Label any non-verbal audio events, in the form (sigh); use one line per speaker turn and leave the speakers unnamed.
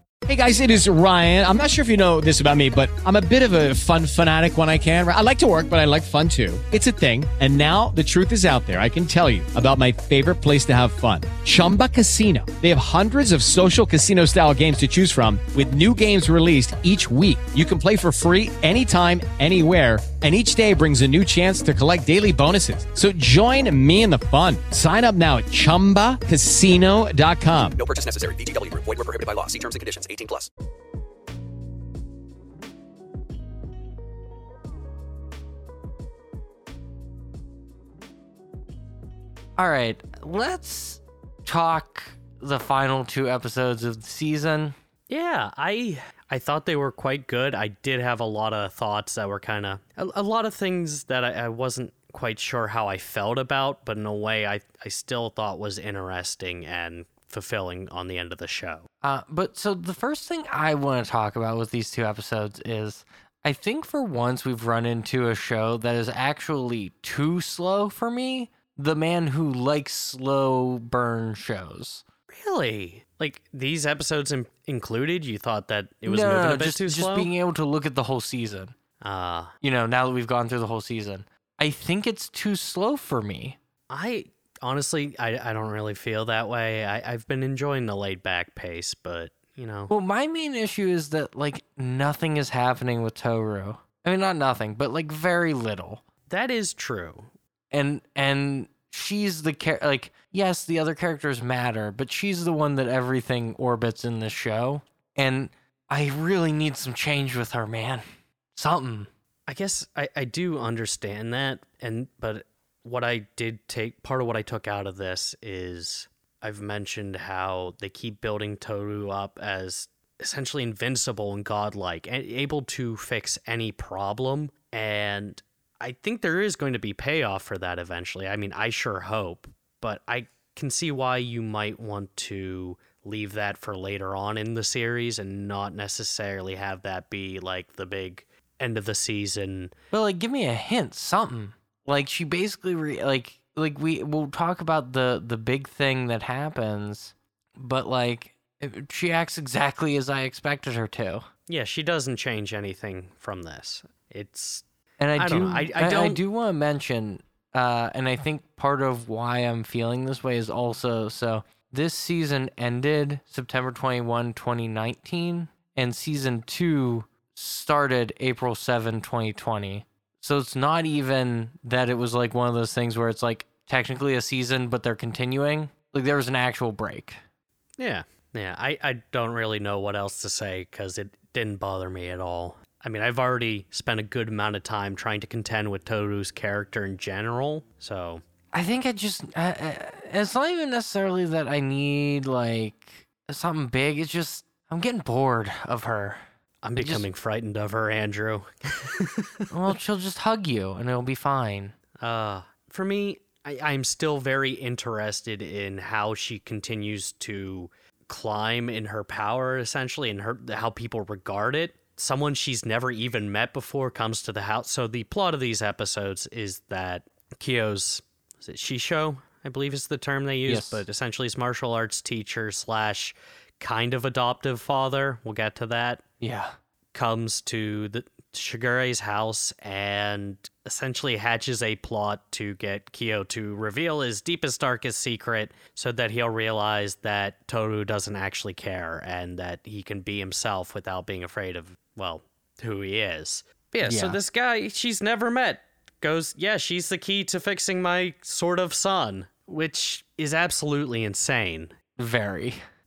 Hey guys, it is Ryan. I'm not sure if you know this about me, but I'm a bit of a fun fanatic when I can. I like to work, but I like fun too. It's a thing. And now the truth is out there. I can tell you about my favorite place to have fun Chumba Casino. They have hundreds of social casino style games to choose from, with new games released each week. You can play for free anytime, anywhere. And each day brings a new chance to collect daily bonuses. So join me in the fun. Sign up now at chumbacasino.com.
No purchase necessary. VGW Group. Void were prohibited by law. See terms and conditions. 18 plus.
All right, let's talk the final two episodes of the season.
Yeah, I I thought they were quite good. I did have a lot of thoughts that were kind of a, a lot of things that I, I wasn't quite sure how I felt about, but in a way I I still thought was interesting and fulfilling on the end of the show.
Uh, but so the first thing I want to talk about with these two episodes is I think for once we've run into a show that is actually too slow for me. The man who likes slow burn shows.
Really? Like these episodes in- included, you thought that it was
no,
moving a bit
just,
too
just being able to look at the whole season.
uh,
You know, now that we've gone through the whole season, I think it's too slow for me.
I honestly I, I don't really feel that way. I, I've been enjoying the laid back pace, but you know
Well, my main issue is that like nothing is happening with Toru. I mean, not nothing, but like very little.
that is true.
and and she's the char- like yes the other characters matter but she's the one that everything orbits in this show and i really need some change with her man. Something.
I guess I, I do understand that and but what I did take part of what I took out of this is I've mentioned how they keep building Toru up as essentially invincible and godlike and able to fix any problem and I think there is going to be payoff for that eventually. I mean, I sure hope, but I can see why you might want to leave that for later on in the series and not necessarily have that be like the big end of the season.
But like, give me a hint, something. Like she basically re- like like we we'll talk about the the big thing that happens, but like she acts exactly as I expected her to.
Yeah, she doesn't change anything from this. It's
And I,
I
do.
I- I
I,
don't-
do want to mention uh and I think part of why I'm feeling this way is also so this season ended September 21, 2019 and season 2 started April 7, 2020. So it's not even that it was like one of those things where it's like technically a season but they're continuing. Like there was an actual break.
yeah, yeah. I I don't really know what else to say because it didn't bother me at all. I mean, I've already spent a good amount of time trying to contend with Toru's character in general, so
I think I just uh, uh, it's not even necessarily that I need like something big. It's just I'm getting bored of her.
I'm
I just-
becoming frightened of her, Andrew. (laughs)
Well, she'll just hug you and it'll be fine.
Uh, for me, I, I'm still very interested in how she continues to climb in her power, essentially, and her how people regard it. Someone she's never even met before comes to the house. So the plot of these episodes is that Kyo's is it Shisho, I believe is the term they use,
Yes.
but essentially his martial arts teacher slash kind of adoptive father. We'll get to that
Yeah.
comes to the Shigure's house and essentially hatches a plot to get Kyo to reveal his deepest, darkest secret so that he'll realize that Toru doesn't actually care and that he can be himself without being afraid of, well, who he is. But yeah, so this guy she's never met. Goes, Yeah, she's the key to fixing my sort of son, which is absolutely insane.
Very.